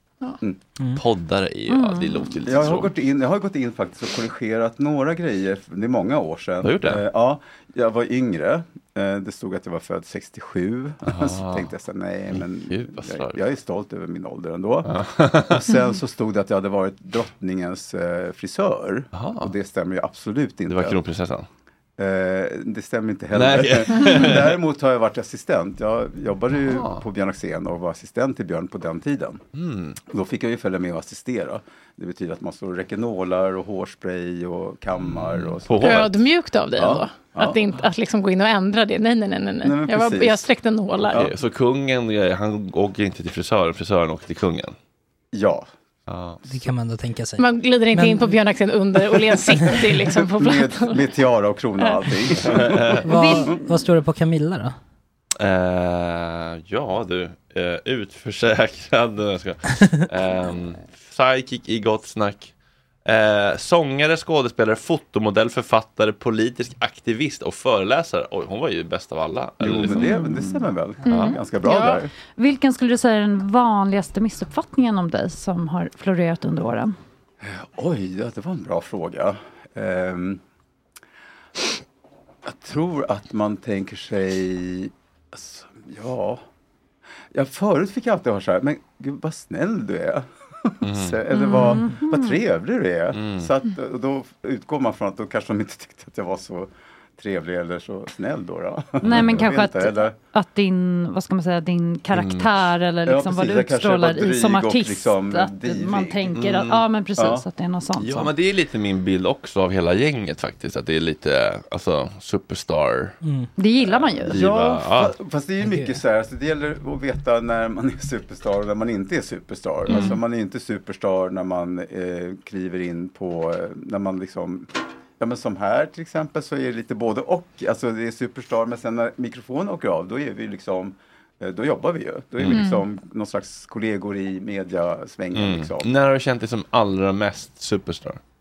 Mm. Poddare är ju, ja det låter lite Jag har, gått in, jag har gått in faktiskt och korrigerat några grejer. Det är många år sedan. Du har gjort det? Eh, ja, jag var yngre. Eh, det stod att jag var född 67. Ah. så tänkte jag så nej men Gud, jag, jag är stolt över min ålder ändå. och sen så stod det att jag hade varit drottningens eh, frisör. Och det stämmer ju absolut inte. Det var kronprinsessan. Eh, det stämmer inte heller. Däremot har jag varit assistent. Jag jobbade ju Ah. på Björn Axén och var assistent till Björn på den tiden. Mm. Då fick jag ju följa med och assistera. Det betyder att man står och räcker nålar och hårspray och kammar och så. Ödmjukt av dig Ja, ändå. ja. Att, inte, att liksom gå in och ändra det. Nej, nej, nej. nej. Nej, jag, var, jag sträckte nålar. Okej, Så kungen, eh, han åker inte till frisören, frisören åker till kungen. Ja. Det kan man ändå tänka sig. Man glider inte Men- in på Björn Axén under Åhléns City liksom på med, plattan. med tiara och krona och allting. vad, vad står det på Camilla då? Eh, ja du, uh, utförsäkrad, psychic i gott snack. Eh, sångare, skådespelare, fotomodell, författare, politisk aktivist och föreläsare. Oj, hon var ju bäst av alla. Jo, Eller liksom- men det, det stämmer väl. Mm. Ganska bra Ja. där. Vilken skulle du säga är den vanligaste missuppfattningen om dig som har florerat under åren? Oj, ja, det var en bra fråga. Ehm, jag tror att man tänker sig, alltså, ja. ja, förut fick jag alltid höra så här, men gud vad snäll du är. Så, eller vad, Mm. vad trevlig du är. Mm. Så att, och då utgår man från att då kanske de inte tyckte att jag var så trevlig eller så snäll då. då. Nej men kanske att, eller- att din, vad ska man säga, din karaktär eller Ja, liksom vad precis, du utstrålar i som artist. liksom att divig. man tänker att, Mm. ja men precis, Ja. att det är något sånt. Ja, så. men det är lite min bild också av hela gänget faktiskt. Att det är lite, alltså, superstar. Det gillar man ju. Diva. Ja, Ja. fa- fast det är ju mycket så här, alltså det gäller att veta när man är superstar och när man inte är superstar. Mm. Alltså man är inte superstar när man eh, kliver in på, eh, när man liksom Ja men som här till exempel så är det lite både och. Alltså det är superstar men sen när mikrofonen åker av då är vi liksom eh, då jobbar vi ju. Då är vi Mm. liksom någon slags kollegor i mediasvängen. Mm. Liksom. När har du känt dig som allra mest superstar?